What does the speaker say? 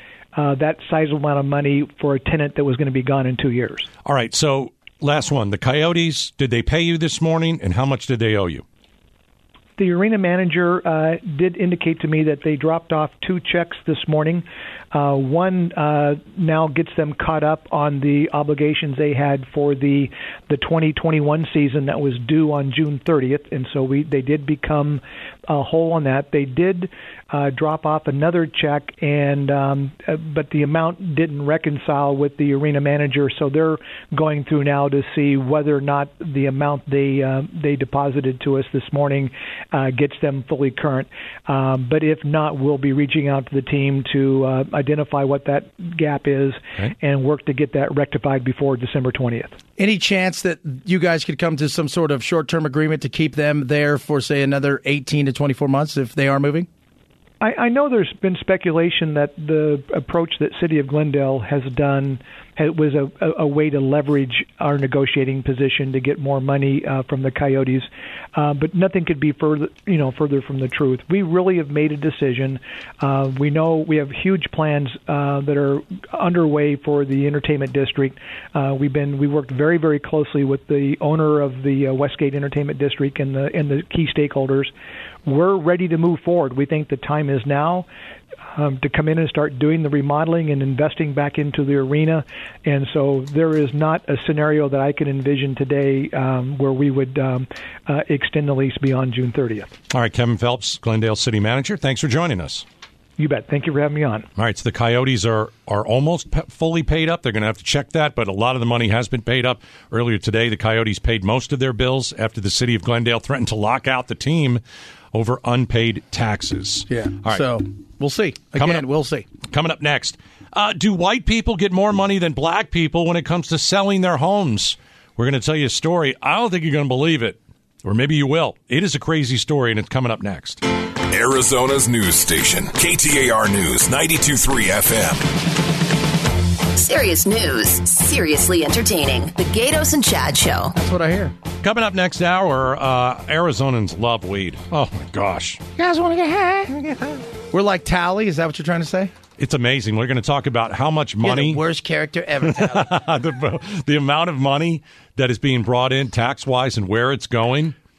uh, that sizable amount of money for a tenant that was going to be gone in two years. All right. So last one. The Coyotes. Did they pay you this morning, and how much did they owe you? The arena manager uh, did indicate to me that they dropped off two checks this morning. Uh, one uh, now gets them caught up on the obligations they had for the the 2021 season that was due on June 30th, and so we they did become uh, whole on that. They did uh, drop off another check, and um, uh, but the amount didn't reconcile with the arena manager, so they're going through now to see whether or not the amount they uh, they deposited to us this morning uh, gets them fully current. Um, but if not, we'll be reaching out to the team to uh, identify what that gap is Okay. and work to get that rectified before December 20th. Any chance that you guys could come to some sort of short term agreement to keep them there for, say, another 18 to 24 months if they are moving? I, I know there's been speculation that the approach that City of Glendale has done ha was a, a, a way to leverage our negotiating position to get more money uh, from the Coyotes, uh, but nothing could be further, you know, further from the truth. We really have made a decision. Uh, we know we have huge plans uh, that are underway for the entertainment district. Uh, we've been we worked very very closely with the owner of the uh, Westgate Entertainment District and the and the key stakeholders we're ready to move forward. We think the time is now um, to come in and start doing the remodeling and investing back into the arena. And so there is not a scenario that I can envision today um, where we would um, uh, extend the lease beyond June 30th. All right, Kevin Phelps, Glendale City Manager. Thanks for joining us. You bet. Thank you for having me on. All right, so the Coyotes are are almost pe- fully paid up. They're going to have to check that, but a lot of the money has been paid up. Earlier today, the Coyotes paid most of their bills after the city of Glendale threatened to lock out the team over unpaid taxes. All right. So we'll see. Coming Again, up- we'll see. Coming up next, uh, do white people get more money than black people when it comes to selling their homes? We're going to tell you a story. I don't think you're going to believe it, or maybe you will. It is a crazy story, and it's coming up next. Arizona's news station, KTAR News 923 FM. Serious news, seriously entertaining. The Gatos and Chad Show. That's what I hear. Coming up next hour, uh, Arizonans love weed. Oh my gosh. You guys want to get high? We're like Tally. Is that what you're trying to say? It's amazing. We're going to talk about how much You're the money, worst character ever. Tally. the, the amount of money that is being brought in tax wise and where it's going.